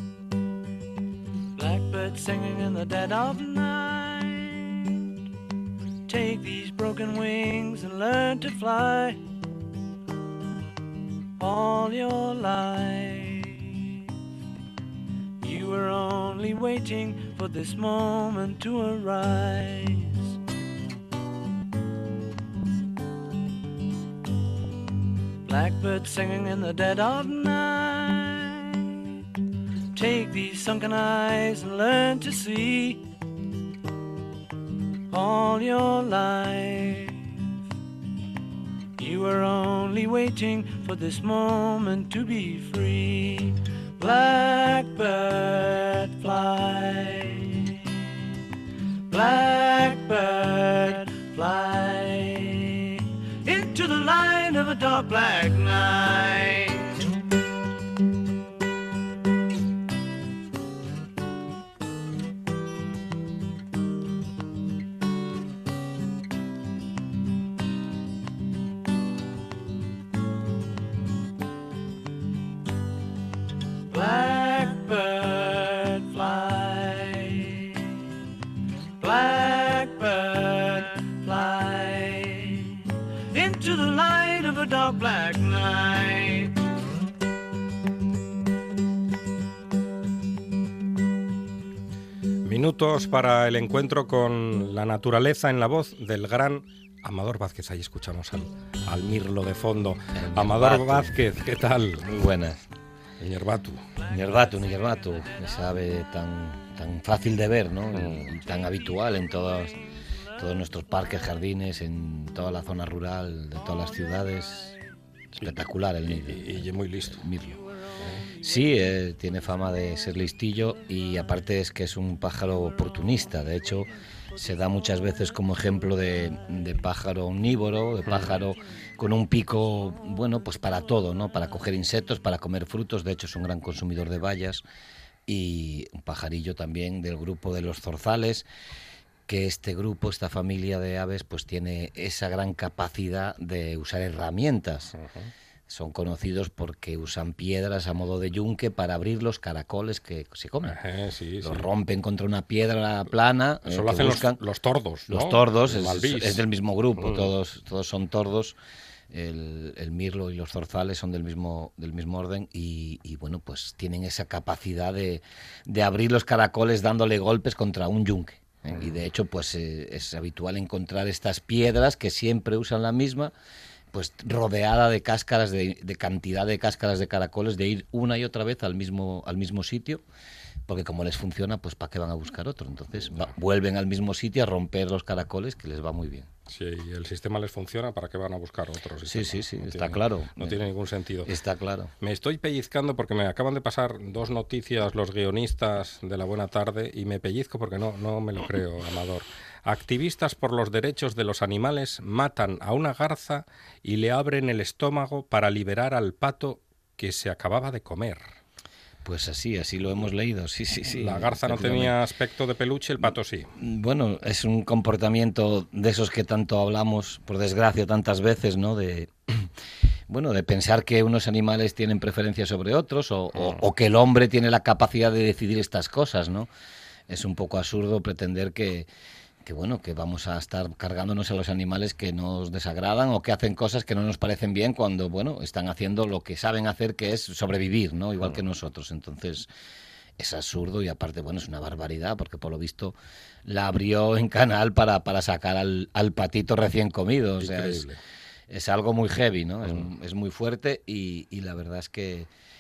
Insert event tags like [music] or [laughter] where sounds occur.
Blackbird singing in the dead of night. Take these broken wings and learn to fly. All your life, you were only waiting for this moment to arise. Blackbird singing in the dead of night. Take these sunken eyes and learn to see all your life. You were only waiting for this moment to be free. Blackbird fly. Blackbird fly of a dark black night. A black night. Minutos para el encuentro con la naturaleza en la voz del gran Amador Vázquez. Ahí escuchamos al, al Mirlo de fondo. Amador Batu. Vázquez, ¿qué tal? Muy buenas. Yerbatu. Nierbato, Nierbato, esa ave tan, tan fácil de ver, ¿no? Y tan habitual en todos, todos nuestros parques, jardines, en toda la zona rural, de todas las ciudades. Espectacular el nido. Y, y muy listo. Mirlo. Sí, eh, tiene fama de ser listillo y aparte es que es un pájaro oportunista. De hecho, se da muchas veces como ejemplo de, de pájaro omnívoro, de pájaro con un pico, bueno, pues para todo, ¿no? Para coger insectos, para comer frutos. De hecho, es un gran consumidor de bayas y un pajarillo también del grupo de los zorzales que este grupo, esta familia de aves, pues tiene esa gran capacidad de usar herramientas. Son conocidos porque usan piedras a modo de yunque para abrir los caracoles que se comen. Sí, sí. Los rompen contra una piedra plana. eh, Eso lo que hacen los, los tordos. los tordos, es, del mismo grupo, Mm. todos, todos son tordos. El, el mirlo y los zorzales son del mismo, del mismo orden y, y, bueno, pues tienen esa capacidad de, de abrir los caracoles dándole golpes contra un yunque. ¿Eh? Y de hecho, pues eh, es habitual encontrar estas piedras que siempre usan la misma, pues rodeada de cáscaras, de, de cantidad de cáscaras de caracoles, de ir una y otra vez al mismo, al mismo sitio porque como les funciona, pues ¿para qué van a buscar otro? Entonces va- vuelven al mismo sitio a romper los caracoles, que les va muy bien. Si el sistema les funciona, ¿para qué van a buscar otro Sí, sistema? sí, sí, No está tiene- claro. No tiene ningún sentido. Está claro. Me estoy pellizcando porque me acaban de pasar dos noticias los guionistas de La Buena Tarde y me pellizco porque no, no me lo creo, [laughs] Amador. Activistas por los derechos de los animales matan a una garza y le abren el estómago para liberar al pato que se acababa de comer. Pues así, así lo hemos leído, sí, sí, sí. La garza no tenía aspecto de peluche, el pato sí. Bueno, es un comportamiento de esos que tanto hablamos, por desgracia, tantas veces, ¿no? De, [clears throat] bueno, de pensar que unos animales tienen preferencia sobre otros o, o- o que el hombre tiene la capacidad de decidir estas cosas, ¿no? Es un poco absurdo pretender que, que bueno, que vamos a estar cargándonos a los animales que nos desagradan o que hacen cosas que no nos parecen bien cuando, bueno, están haciendo lo que saben hacer, que es sobrevivir, ¿no? Igual que nosotros. Entonces, es absurdo y aparte, bueno, es una barbaridad porque por lo visto la abrió en canal para, para sacar al, al patito recién comido. O sea, es, algo muy heavy, ¿no? Es, es muy fuerte y, y la verdad es que,